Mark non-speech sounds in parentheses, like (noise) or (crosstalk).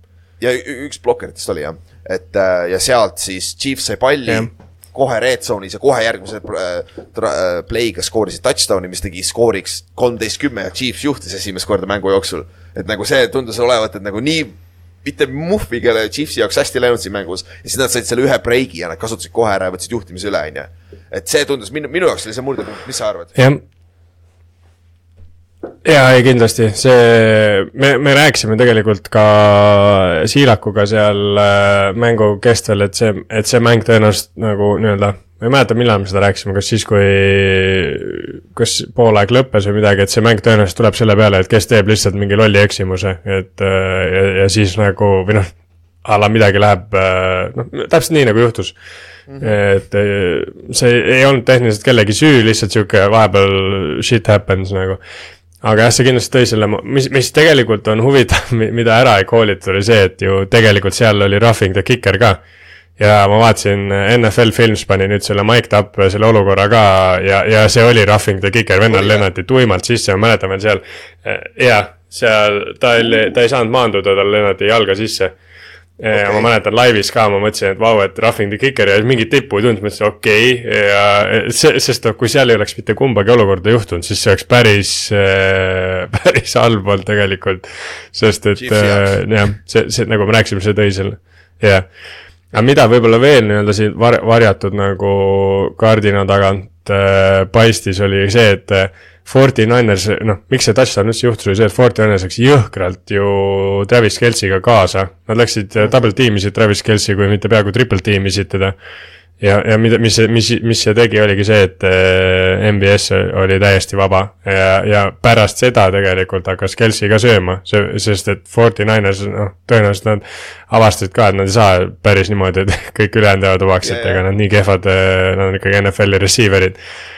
ja üks blokkeritest oli jah, et äh, ja sealt siis Chiefs sai palli ja. kohe red zone'is ja kohe järgmise äh, play'ga skoorisid touchdown'i, mis tegi skooriks kolmteist kümme ja Chiefs juhtis esimest korda mängu jooksul. et nagu see tundus olevat, et nagu nii mitte muhvi, kelle Chiefsi jaoks hästi läinud siin mängus ja siis nad said selle ühe breigi ja nad kasutasid kohe ära ja võtsid juhtimise üle, on ju. et see tundus minu, minu jaoks oli see murdepunkt, mis sa arvad? jah. jaa, ei kindlasti, see, me, me rääkisime tegelikult ka Siilakuga seal äh, mängu kestel, et see, et see mäng tõenäoliselt nagu nii-öelda ma ei mäleta, millal me seda rääkisime, kas siis, kui, kas poolaeg lõppes või midagi, et see mäng tõenäoliselt tuleb selle peale, et kes teeb lihtsalt mingi lolli eksimuse, et ja, ja siis nagu või noh, a la midagi läheb, noh, täpselt nii nagu juhtus mm. -hmm. et see ei olnud tehniliselt kellegi süü, lihtsalt sihuke vahepeal shit happens nagu aga jah, see kindlasti tõi selle, mis, mis tegelikult on huvitav, mida ära ei koolitud, oli see, et ju tegelikult seal oli roughing the kicker ka mm ja ma vaatasin, NFL Films pani nüüd selle mic'd up selle olukorra ka ja, ja see oli roughing the kicker, vennal lennati tuimalt sisse, ma mäletan veel seal. jah, seal ta oli, ta ei saanud maanduda, tal lennati jalga sisse okay.. ja ma mäletan laivis ka, ma mõtlesin, et vau, et roughing the kicker ja mingit tippu ei tundnud, mõtlesin okei okay. ja see, sest kui seal ei oleks mitte kumbagi olukorda juhtunud, siis see oleks päris (laughs) päris halb olnud tegelikult. sest et jah, see, see nagu me rääkisime, see tõi selle, jah yeah aga mida võib-olla veel nii-öelda siin var-, varjatud nagu kardina tagant äh, paistis, oli see, et äh, Forty Niners, noh, miks see touchdown üldse juhtus, oli see, et Forty Niners läks jõhkralt ju Travis Kelciga kaasa. Nad läksid äh, double tiimisid Travis Kelci, kui mitte peaaegu triple tiimisid teda ja, ja mida, mis, mis, mis see tegi, oligi see, et äh, MBS oli täiesti vaba. Ja, ja pärast seda tegelikult hakkas Kelsey ka sööma, sest et Forty Niners, noh, tõenäoliselt nad avastasid ka, et nad ei saa päris niimoodi, et (laughs) kõik ülejäänud jäävad vabaks, et ega nad nii kehvad, äh, nad on ikkagi NFL-i receiver'id